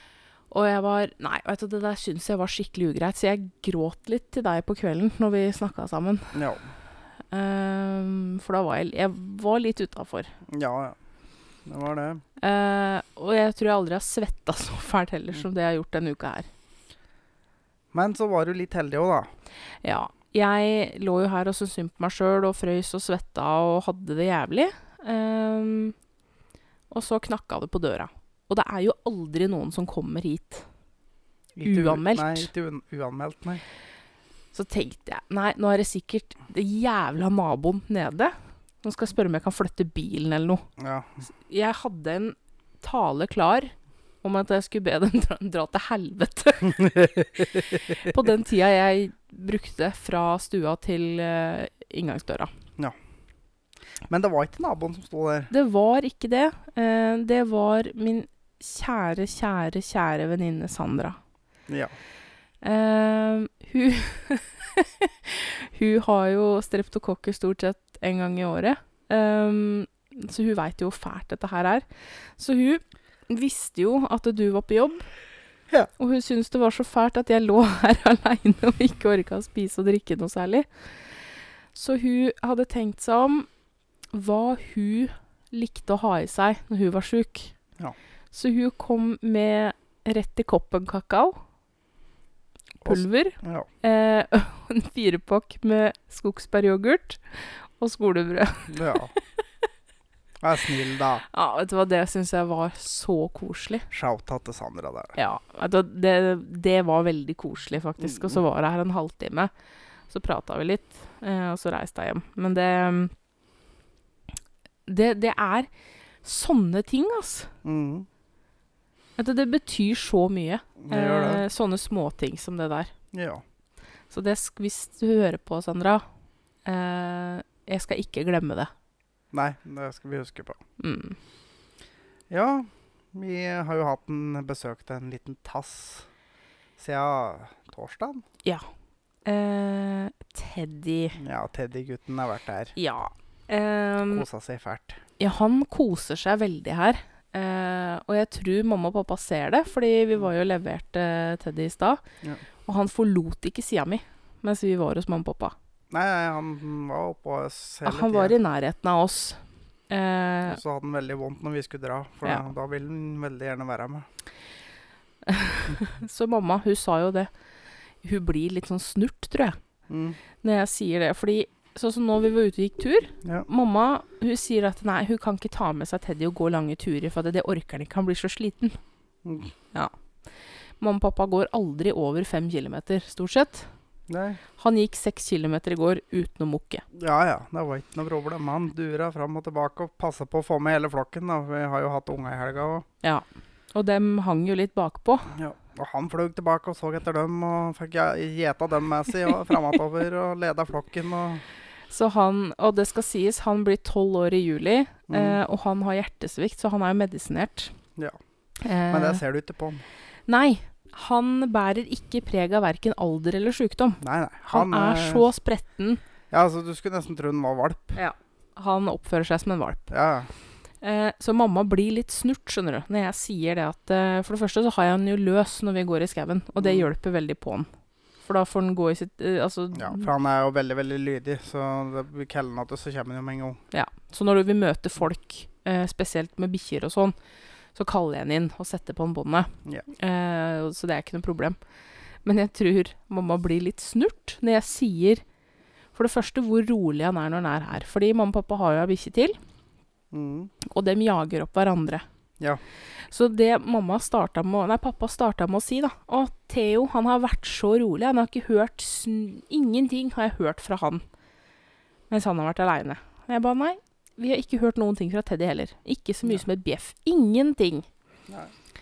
Og jeg var Nei, vet du, det der syns jeg var skikkelig ugreit, så jeg gråt litt til deg på kvelden når vi snakka sammen. Ja. Ehm, for da var jeg Jeg var litt utafor. ja, ja. Det var det. Eh, og jeg tror jeg aldri har svetta så fælt heller som det jeg har gjort denne uka her. Men så var du litt heldig òg, da. Ja. Jeg lå jo her og syntes synd på meg sjøl og frøys og svetta og hadde det jævlig. Ehm, og så knakka det på døra. Og det er jo aldri noen som kommer hit. Ikke u- Uanmeldt. Nei, ikke un uanmeldt, nei. Så tenkte jeg nei, nå er det sikkert det jævla naboen nede som skal spørre om jeg kan flytte bilen eller noe. Ja. Jeg hadde en tale klar om at jeg skulle be dem dra, dra til helvete. på den tida jeg brukte fra stua til eh, inngangsdøra. Men det var ikke naboen som sto der. Det var ikke det. Eh, Det var min kjære, kjære, kjære venninne Sandra. Ja. Eh, Hun, hun har jo streptokokker stort sett en gang i året, Eh, så hun veit jo hvor fælt dette her er. Så hun visste jo at du var på jobb, Ja. og hun syntes det var så fælt at jeg lå her aleine og ikke orka å spise og drikke noe særlig. Så hun hadde tenkt seg om hva hun likte å ha i seg når hun var sjuk. Ja. Så hun kom med rett i koppen kakao, pulver, ja. eh, og en firepakk med skogsbæryoghurt og skolebrød. ja. Vær snill, da. Ja, vet du hva, det syns jeg var så koselig. Shout-out til Sandra der. Ja, vet du, hva, det, det var veldig koselig, faktisk. Og så var jeg her en halvtime. Så prata vi litt, eh, og så reiste jeg hjem. Men det mm, Det, det er sånne ting, altså. Mm. Vet du, Det betyr så mye. Det gjør det. Eh, sånne småting som det der. Ja. Så det, sk- hvis du hører på, Sandra eh, Jeg skal ikke glemme det. Nei, det skal vi huske på. Mm. Ja, vi har jo hatt en besøk til en liten tass siden torsdagen. Eh, Teddy. Ja, Teddy-gutten har vært der. Ja. Ehm, Kosa seg fælt. ja. Han koser seg veldig her. Eh, og jeg tror mamma og pappa ser det, fordi vi var jo levert eh, Teddy i stad. Ja. Og han forlot ikke sida mi mens vi var hos mamma og pappa. Nei, nei, han var oppå oss hele Han var i nærheten av oss. Eh, Så hadde han veldig vondt når vi skulle dra, for Ja. da, da ville han veldig gjerne være med. Så mamma, hun sa jo det. Hun blir litt sånn snurt, tror jeg, Mm. når jeg sier det. Fordi sånn som nå vi var ute og gikk tur Ja. Mamma hun sier at nei, hun kan ikke ta med seg Teddy og gå lange turer, for det, det orker han ikke, han blir så sliten. Mm. Mamma og pappa går aldri over fem kilometer, stort sett. Nei. Han gikk seks kilometer i går uten å mukke. Ja ja, det var ikke noe problem. Han dura fram og tilbake og passa på å få med hele flokken. da. Vi har jo hatt unga i helga òg. Ja. Og dem hang jo litt bakpå. Ja. Og han fløy tilbake og så etter dem, og fikk gje- gjeta dem med seg og framover og leda flokken. og... Så han, og det skal sies, han blir tolv år i juli, Mm. eh, og han har hjertesvikt, så han er jo medisinert. Ja. Eh, Men det ser du ikke på han. Nei, han bærer ikke preg av verken alder eller sykdom. Nei, nei. Han, er eh, så spretten. Ja, altså, Du skulle nesten tro han var valp. Han oppfører seg som en valp. Ja, Eh, så mamma blir litt snurt, skjønner du, når jeg sier det at eh, For det første så har jeg han jo løs når vi går i skauen, og det Mm. hjelper veldig på han. For da får han gå i sitt eh, Altså ja, for han er jo veldig veldig lydig, så det blir kellen at det, så kommer han jo med en gang. Så når vi møter folk, eh, spesielt med bikkjer og sånn, så kaller jeg han inn og setter på han båndet. Ja. Eh, og- så det er ikke noe problem. Men jeg tror mamma blir litt snurt når jeg sier for det første hvor rolig han er når han er her. Fordi mamma og pappa har jo ei bikkje til, Mm. og dem jager opp hverandre. Ja. Så det mamma starta med å- Nei, pappa starta med å si, da Å, Theo, han har vært så rolig. Han har ikke hørt sn Ingenting har jeg hørt fra han mens han har vært aleine. Og jeg ba nei. Vi har ikke hørt noen ting fra Teddy heller. Ikke så mye Nei. som et bjeff. Ingenting. Nei.